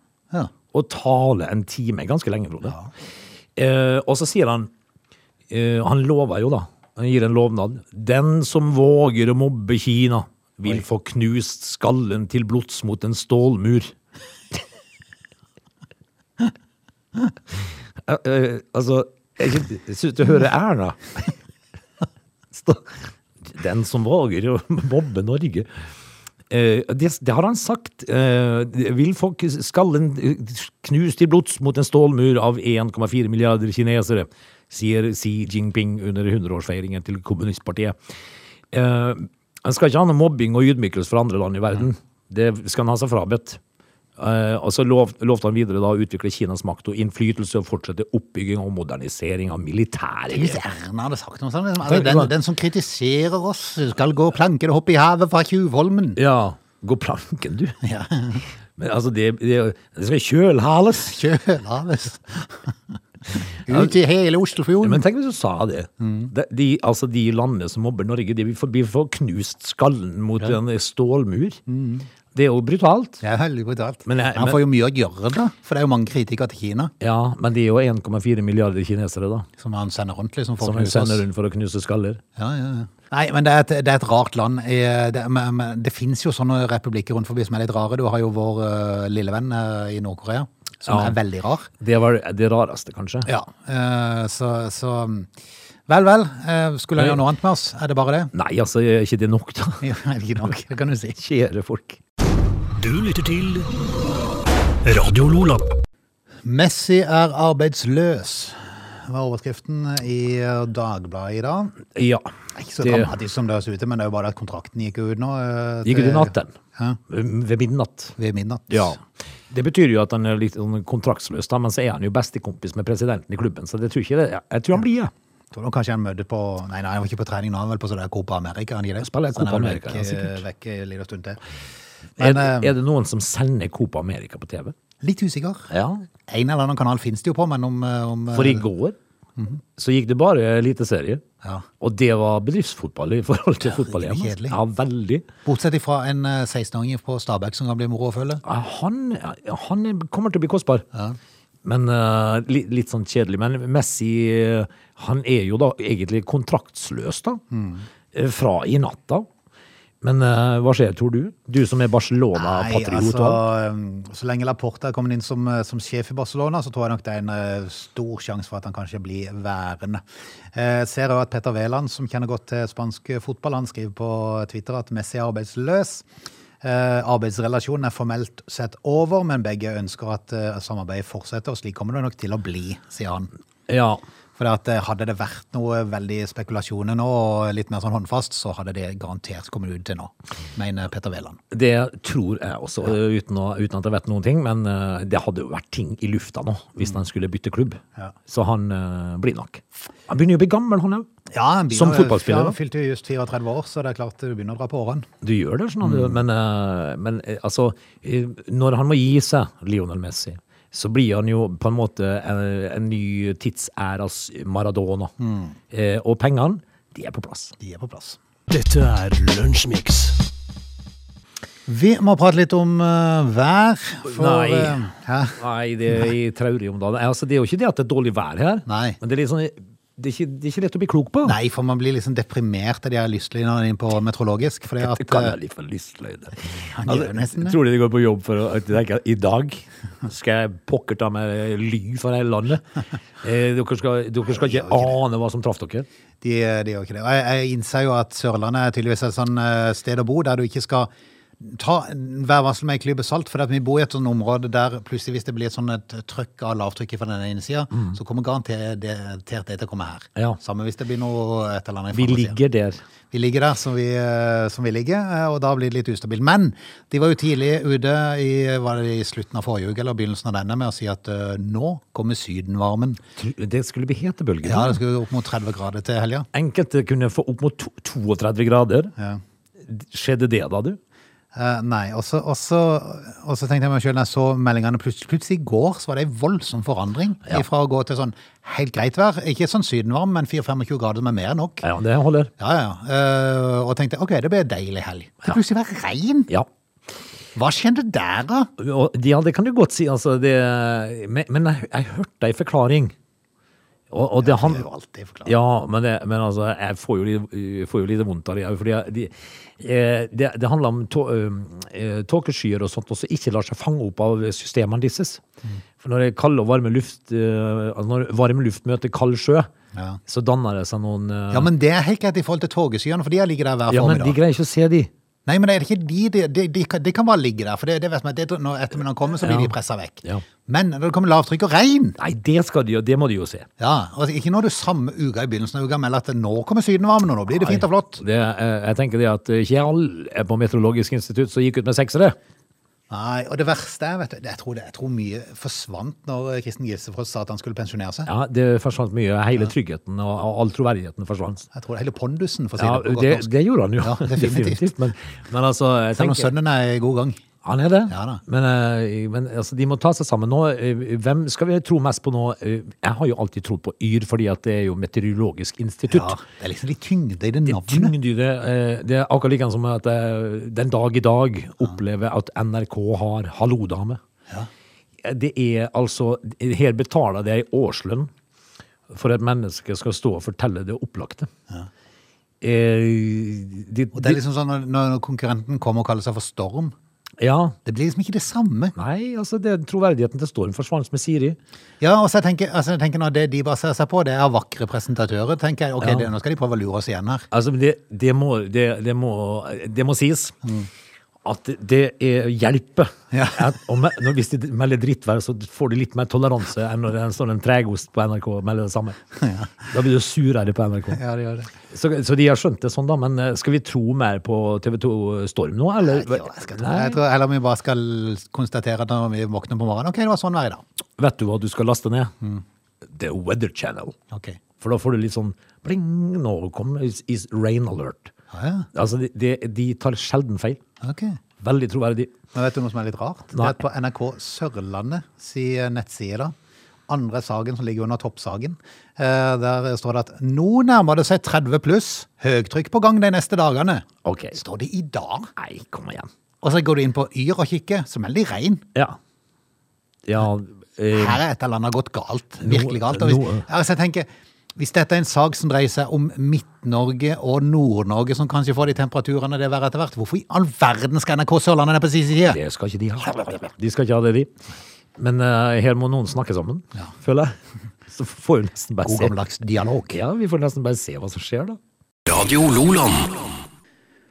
Ja. å tale en time, ganske lenge, Frode. Eh, og så sier han eh, Han lover jo, da. Han gir en lovnad. Den som våger å mobbe Kina, vil få knust skallen til blods mot en stålmur. Eh, eh, altså Jeg syns du hører Erna. Stå. Den som våger å mobbe Norge. Eh, det, det har han sagt. Eh, det vil få k- skallen eh, knust til blods mot en stålmur av 1,4 milliarder kinesere, sier Xi Jinping under 100-årsfeiringen til kommunistpartiet. Eh, han skal ikke ha noe mobbing og ydmykelse fra andre land i verden. Det skal han ha seg frabedt. Eh, og så lov, lovte han videre da å utvikle Kinas makt og innflytelse og fortsette oppbygging og modernisering av militæret. Hvis Erna hadde sagt noe sånt liksom. altså, den, den som kritiserer oss, skal gå plankede hopp i havet fra Tjuvholmen. Ja, gå planken, du. Ja. Men altså, det, det, det skal kjølhales. Kjølhavet. Ut i hele Oslofjorden. Men tenk hvis du sa det. Mm. De, de, altså de landene som mobber Norge, de vil få, vi får knust skallen mot en stålmur. Mm. Det er jo brutalt. Det er veldig brutalt. Men Men, jeg- Han får jo mye å gjøre, da. For det er jo mange kritikere til Kina Ja, men det er jo 1,4 milliarder kinesere da, som han sender rundt. liksom for å som vi knuse oss. sender rundt for å knuse skaller. Ja, ja, ja. Nei, men det er et, det er et rart land. Eh, Det, men, men, det fins jo sånne republikker rundt forbi som er litt rare. Du har jo vår eh, lille venn eh, i Nord-Korea, som Ja. er veldig rar. Det var det rareste, kanskje. Ja, eh, så, så Vel, vel. eh, Skulle han gjøre noe annet med oss? Er det bare det? Nei, altså, er ikke det nok da? Ja, er det ikke nok, det kan du si. Kjære folk. Du lytter til Radio Lola. Messi er arbeidsløs, var overskriften i eh, Dagbladet i dag. Ja. Ikke så Det- dramatisk som det høres ut, til, men det er jo bare at kontrakten gikk ut nå. eh, Gikk til- du natten? Hæ? Ved midnatt. Ved midnatt. Ja. Det betyr jo at han er litt sånn kontraktsløs, da, men så er han jo bestekompis med presidenten i klubben, så det tror ikke det. Jeg tror han blir det. Tror du kanskje han møtte på Nei, nei, han var ikke på trening nå, han var vel på sånn der Copa America. Han gir det. Spiller Så han er Copa vel America, ja, vekk, eh, sikkert. vekk en liten stund til. Er, Men eh, er det noen som sender Copa America på TV? litt usikker. Ja. En eller annen kanal finnes det jo på, men om, eh, om eh, For i går så gikk det bare eliteserie. Ja. Og det var bedriftsfotball i forhold til fotball hjemme. altså. kjedelig. Ja, veldig. Bortsett fra en eh, 16-åring på Stabæk som kan bli moro å følge. Ja, Han, han kommer til å bli kostbar. Men eh, li, litt sånn kjedelig. Men Messi eh, han er jo da egentlig kontraktsløs, da. Mm. Eh, Fra i natta. Men eh, hva skjer, tror du? Du som er Barcelona-patriot. altså, og alt. eh, så lenge Laporta er kommet inn som, eh, som sjef i Barcelona, så tror jeg nok det er en eh, stor sjanse for at han kanskje blir værende. Eh, ser også at Petter Wæland, som kjenner godt til spansk fotball, han skriver på Twitter at Messi er arbeidsløs. Eh, arbeidsrelasjonen er formelt sett over, men begge ønsker at eh, samarbeidet fortsetter, og slik kommer det nok til å bli, sier han. Ja. For at eh, hadde det vært noe veldig spekulasjoner nå, og litt mer sånn håndfast, så hadde det garantert kommet ut til nå, mener Petter Wæland. Det tror jeg også, eh, uten, å, uten at jeg vet noen ting. Men eh, det hadde jo vært ting i lufta nå, hvis han skulle bytte klubb. Mm. Ja. Så han eh, blir nok. Han begynner jo å bli gammel, han òg. Ja, han Som fotballspiller, da? Han fylte jo just 34 år, så det er klart du begynner å dra på årene. Du gjør det, skjønner du. Mm. Men, eh, men eh, altså, eh, når han må gi seg, Lionel Messi, så blir han jo på en måte en, en ny tidsæras Maradona. Mm. Eh, og pengene, de er på plass. De er på plass. Dette er Lunsjmix. Vi må prate litt om eh, vær. For, Nei. eh, hæ? Nei, det er i traurig om dagen. Altså, det er jo ikke det at det er dårlig vær her, Nei. men det er, litt sånn, det, er ikke, det er ikke lett å bli klok på. Nei, for man blir liksom deprimert av de her lystlinjene inn på meteorologisk. Fordi at, Det kan eh, jeg litt for lystløyde. Altså, Han gjør nesten det. tror du de går på jobb for å tenke at i dag skal jeg pokker ta meg ly for hele landet? Eh, dere, skal, dere skal ikke ane hva som traff dere. De, eh, de gjør ikke det. Og jeg, jeg innser jo at Sørlandet er tydeligvis et sånn eh, sted å bo der du ikke skal ta hver varsel med en klype salt, for at vi bor i et sånt område der plutselig hvis det blir et sånn et trøkk av lavtrykket fra den ene sida, så kommer garantert det, garantert det til å komme her. Mm. Ja. Samme hvis det blir noe et eller annet. fra Vi andre siden. ligger der. Vi ligger der som vi, eh, som vi ligger, eh, og da blir det litt ustabilt. Men de var jo tidlig ute i, var det i slutten av forrige uke eller begynnelsen av denne med å si at eh, nå kommer sydenvarmen. Det skulle bli hetebølger. Ja, det skulle opp mot 30 grader til helga. Enkelte kunne få opp mot to- 32 grader. Ja. Skjedde det da, du? Eh, nei, og så og så- og så tenkte jeg meg selv når jeg så meldingene plutselig, plutselig i går, så var det en voldsom forandring fra å gå til sånn helt greit vær, ikke sånn sydenvarm, men 4-25 grader som er mer enn nok. Ja, det holder. Ja, ja. Eh, og tenkte ok, det blir en deilig helg. Det plutselig var regn. Ja. Hva skjedde der, da? Og- Ja, det kan du godt si. Altså, det, men men jeg, jeg hørte ei forklaring. Og, og det, han, Det er jo alltid forklart. Ja, men, det, men altså, jeg får jo litt, jeg får jo litt vondt av det. Fordi jeg, de, eh, det, det handler om tå- eh, tåkeskyer og sånt, og som ikke lar seg fange opp av systemene disses. Mm. For når det er kald og varme luft, eh, altså når varm luft møter kald sjø, Ja. så danner det seg noen eh, Ja, men det er helt greit i forhold til togeskyene, for de ligger der hver ja, men de formiddag. greier ikke å se de. Nei, men er det ikke de, de, de, de, kan, de kan bare ligge der, for det, det vet man, det, når ettermiddagen kommer, så blir Ja. de presset vekk. Ja. Men når det kommer lavtrykk og regn, Nei, det skal de jo, det må de jo se. ja, og ikke når du samme uka i begynnelsen av uka melder at nå kommer sydenvarmen, og nå blir det fint og flott. Det, eh, jeg tenker det at eh, ikke alle er på Meteorologisk institutt som gikk ut med seksere. Nei, og det verste er, vet du, det- jeg tror, det, jeg tror mye forsvant når Kristen Gilsefrost sa at han skulle pensjonere seg. Ja, det forsvant mye. Hele tryggheten og, og all troverdigheten forsvant. Jeg tror det hele pondusen, for å si Ja, det på godt det, norsk. det gjorde han jo. Ja, definitivt. Men, men altså, jeg Selv om tenker, sønnen er i god gang. han er det. Ja da. men eh, men altså, de må ta seg sammen nå. Eh, Hvem skal vi tro mest på nå? Eh, Jeg har jo alltid trodd på Yr, fordi at det er jo Meteorologisk Ja, institutt. det er liksom litt tyngde i det navnet. Tyngde i det, eh, det er akkurat like som at jeg den dag i dag opplever at NRK har Hallo, dame. Det er altså Her betaler de ei årslønn for at mennesket skal stå og fortelle det opplagte. Eh, de, Og det er de- liksom sånn når, når konkurrenten kommer og kaller seg for Storm, Ja. det blir liksom ikke det samme. Nei, altså det, troverdigheten til Storm forsvant med Siri. Ja, og så jeg tenker, altså jeg tenker når det de baserer seg på, det er vakre presentatører, tenker jeg, ok, Ja. det, nå skal de prøve å lure oss igjen her. Altså, det, det, må, det, det, må, det må sies at det er hjelper. Ja. At om, når, hvis de melder drittvær, så får de litt mer toleranse enn når det står en tregost på NRK og melder det samme. Da blir du surere på NRK. Ja, det gjør det. Så, så de har skjønt det sånn, da. Men eh, skal vi tro mer på TV2 Storm nå, eller? Jo, jeg skal tro det. Nei. Jeg tror heller vi bare skal konstatere at når vi våkner på morgenen OK, det var sånn været i dag. Vet du hva du skal laste ned? Mm. The Weather Channel. Ok. For da får du litt sånn pling, nå kommer is, is rain alert. Ah, Ja, ja. Altså, de, de, de tar sjelden feil. Ok. Veldig troverdig. Men vet du noe som er litt rart? Det Nei. er at på NRK Sørlandet si eh, nettside da, andre saken som ligger under toppsaken, eh, der står det at nå nærmer det seg 30 pluss, høytrykk på gang de neste dagene. Ok. Står det i dag? Nei, kom igjen. Og så går du inn på Yr og kikker, så melder de regn. Ja. Ja, eh, Her er et eller annet gått galt. Virkelig galt. Og hvis, nå- Ja, altså, jeg tenker, hvis dette er en sak som dreier seg om Midt-Norge og Nord-Norge, som kanskje får de temperaturene det er verre etter hvert, hvorfor i all verden skal NRK Sørlandet ned på sin side? det skal ikke de ha. De skal ikke ha det, de. Men eh, her må noen snakke sammen, føler jeg. Så får vi nesten bare God se. gammeldags dialog. Ja, vi får nesten bare se hva som skjer, da. Radio Loland.